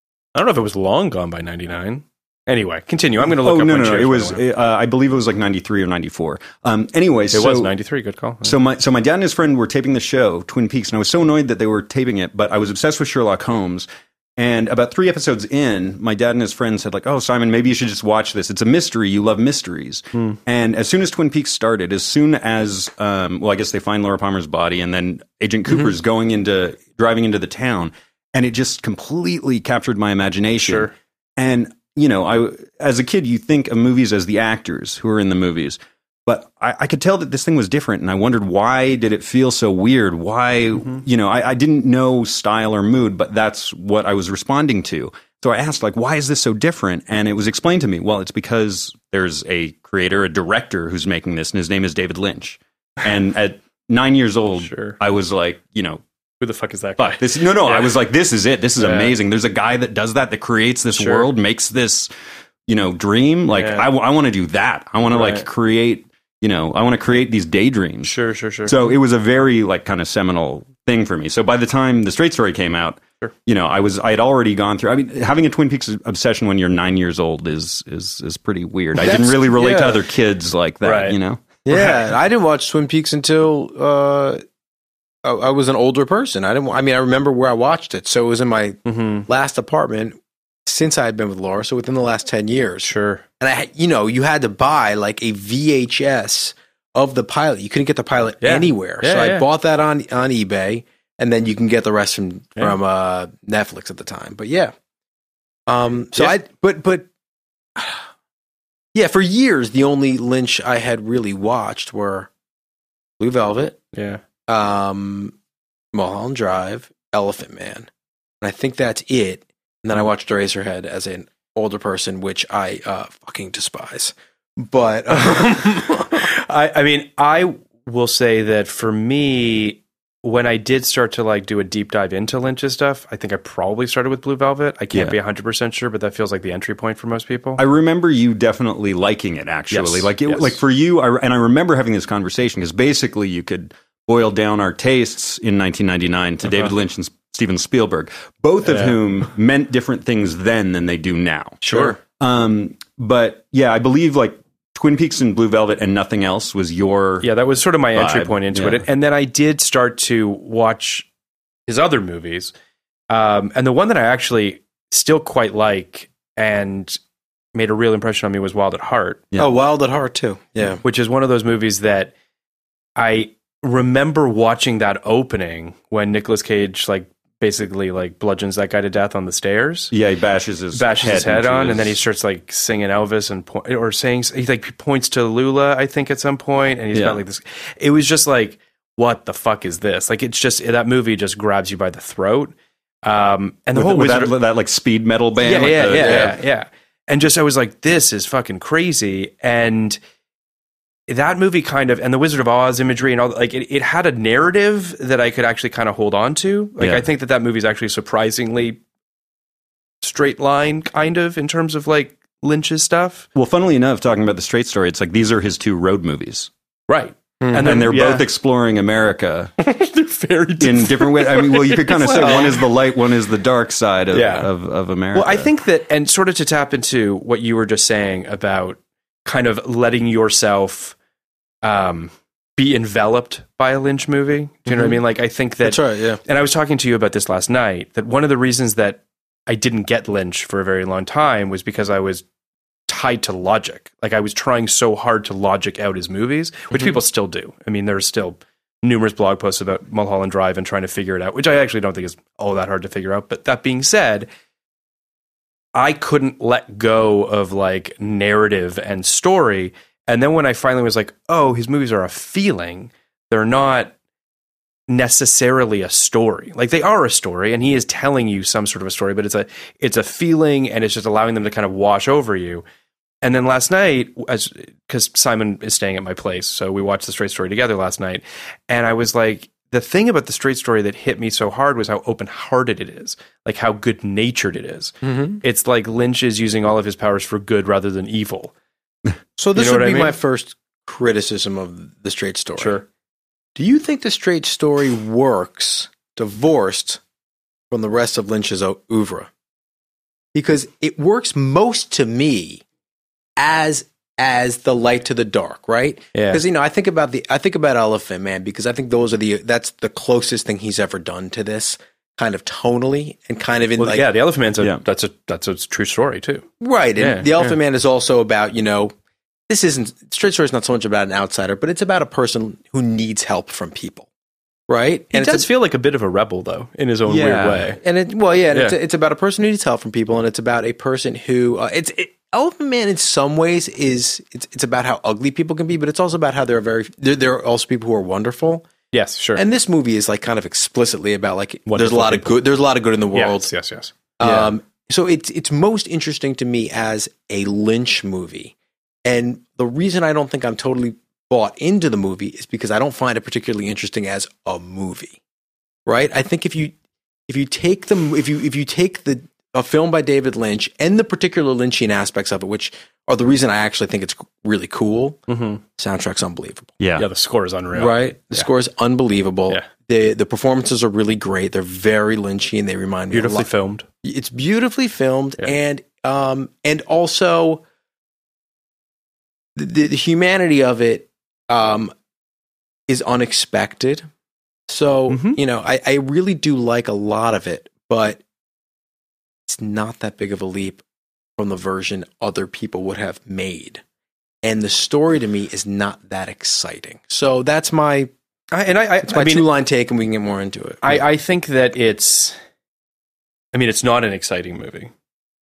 I don't know if it was long gone by 99. Anyway, continue. I'm going to look oh up no, when no, no! Cheers It was went on. uh, I believe it was like ninety three or ninety four. Um, anyway, it so was 93. Good call. So my so my dad and his friend were taping the show Twin Peaks, and I was so annoyed that they were taping it, but I was obsessed with Sherlock Holmes. And about three episodes in, my dad and his friend said, like, oh, Simon, maybe you should just watch this. It's a mystery. You love mysteries. And as soon as Twin Peaks started, as soon as, um, well, I guess they find Laura Palmer's body and then Agent Cooper's going into, driving into the town. And it just completely captured my imagination. Sure. And, you know, I, as a kid, you think of movies as the actors who are in the movies. But I, I could tell that this thing was different, and I wondered why did it feel so weird? Why, you know, I, I didn't know style or mood, but that's what I was responding to. So I asked, like, why is this so different? And it was explained to me. Well, it's because there's a creator, a director who's making this, and his name is David Lynch. And at nine years old, Sure. I was like, you know, Who the fuck is that? fuck guy? this no no Yeah. i was like this is it this is Yeah. amazing there's a guy that does that that creates this Sure. world makes this you know dream like Yeah. i, want to do that i want to like Right. create you know i want to create these daydreams Sure, sure, sure. so it was a very like kind of seminal thing for me so by the time the straight story came out you know i was i had already gone through i mean having a twin peaks obsession when you're nine years old is is is pretty weird i didn't That's- really relate to yeah. other kids like that Right. you know Yeah, I didn't watch Twin Peaks until uh, I, I was an older person. I didn't. I mean, I remember where I watched it, so it was in my Mm-hmm. last apartment since I had been with Laura. So within the last ten years, sure. and I, had- you know, you had to buy like a VHS of the pilot. You couldn't get the pilot Yeah. anywhere, Yeah, so yeah. I bought that on on eBay, and then you can get the rest from from uh, Netflix at the time. But yeah, um, so Yeah. I, but but yeah, for years the only Lynch I had really watched were Blue Velvet, Yeah. um, Mulholland Drive, Elephant Man, and I think that's it. And then I watched Eraserhead as an older person, which I uh, fucking despise. But um, I, I mean, I will say that for me, when I did start to like do a deep dive into Lynch's stuff, I think I probably started with Blue Velvet. I can't Yeah. be hundred percent sure, but that feels like the entry point for most people. I remember you definitely liking it. Actually, Yes, like it, yes. like for you, I, and I remember having this conversation because basically you could boil down our tastes in 1999 to Uh-huh. David Lynch and S- Steven Spielberg, both of whom meant different things then than they do now. sure. Um, but yeah, I believe like Twin Peaks and Blue Velvet and nothing else was your yeah, that was sort of my entry Vibe, point into yeah. it, and then I did start to watch his other movies, um, and the one that I actually still quite like and made a real impression on me was Wild at Heart. Yeah. Oh, Wild at Heart too. Yeah. which is one of those movies that I remember watching that opening when Nicolas Cage like basically like bludgeons that guy to death on the stairs. yeah. He bashes his Bashes his head into on, and then he his- starts like singing Elvis and po- or saying he like points to Lula, I think at some point, and he's Yeah. got like this. It was just like, what the fuck is this? Like, it's just that movie just grabs you by the throat. Um, and the with, whole with Wizard that, of- that like speed metal band. yeah, like yeah, the- yeah, yeah, yeah. And just I was like, this is fucking crazy. And that movie kind of and the Wizard of Oz imagery and all like it, it had a narrative that I could actually kind of hold on to. Like Yeah. I think that that movie is actually surprisingly straight line kind of in terms of like Lynch's stuff. Well, funnily enough, talking about the straight story, it's like these are his two road movies. Right. and, then- they're yeah. both exploring America They're very in different ways. I mean, well, you could kind of say one is the light, one is the dark side of Yeah. of, of America. Well, I think that, and sort of to tap into what you were just saying about kind of letting yourself um, be enveloped by a Lynch movie. Do you know what I mean? Like, I think that. Mm-hmm. That's right, yeah. And I was talking to you about this last night that one of the reasons that I didn't get Lynch for a very long time was because I was tied to logic. Like, I was trying so hard to logic out his movies, which people still do. I mean, there are still numerous blog posts about Mulholland Drive and trying to figure it out, which I actually don't think is all that hard to figure out. But that being said, I couldn't let go of like narrative and story. And then when I finally was like, oh, his movies are a feeling, they're not necessarily a story. Like they are a story and he is telling you some sort of a story, but it's a it's a feeling and it's just allowing them to kind of wash over you. And then last night, as because Simon is staying at my place, so we watched the Straight Story together last night, and I was like, the thing about the Straight Story that hit me so hard was how open-hearted it is, like how good-natured it is. It's like Lynch is using all of his powers for good rather than evil. So this You know would what be I mean? my first criticism of the straight story. Sure. Do you think the straight story works divorced from the rest of Lynch's o- oeuvre? Because it works most to me as as the light to the dark, right? Yeah. Because you know, I think about the I think about Elephant Man because I think those are the that's the closest thing he's ever done to this kind of tonally and kind of in Well, like yeah, the Elephant Man's a, Yeah. that's a that's a true story too. Right. And Yeah, the Elephant yeah. Man is also about, you know, this isn't Straight Story is not so much about an outsider, but it's about a person who needs help from people. right? He it's does a- feel like a bit of a rebel, though, in his own Yeah. weird way. and it well yeah, and It's, Yeah. it's about a person who needs help from people and it's about a person who uh, it's it, elephant man in some ways is it's, it's about how ugly people can be but it's also about how there are very there, there are also people who are wonderful Yes, sure. and this movie is like kind of explicitly about like there's a Wonderful lot of people. good there's a lot of good in the world yes, yes, yes. um, so it's it's most interesting to me as a Lynch movie, and the reason I don't think I'm totally bought into the movie is because I don't find it particularly interesting as a movie. Right? I think if you if you take the if you if you take the a film by David Lynch and the particular Lynchian aspects of it, which are the reason I actually think it's really cool. Mhm. Soundtrack's unbelievable. Yeah. Yeah, the score is unreal. Right? The Yeah. score is unbelievable. Yeah. The the performances are really great. They're very Lynchian. They remind me a Beautifully lot- filmed. it's beautifully filmed Yeah. and um and also the, the humanity of it um is unexpected so Mhm. you know I, I really do like a lot of it but it's not that big of a leap from the version other people would have made and the story to me is not that exciting so that's my I, and I, I, that's I my mean, two line take and we can get more into it I, I think that it's. I mean, it's not an exciting movie,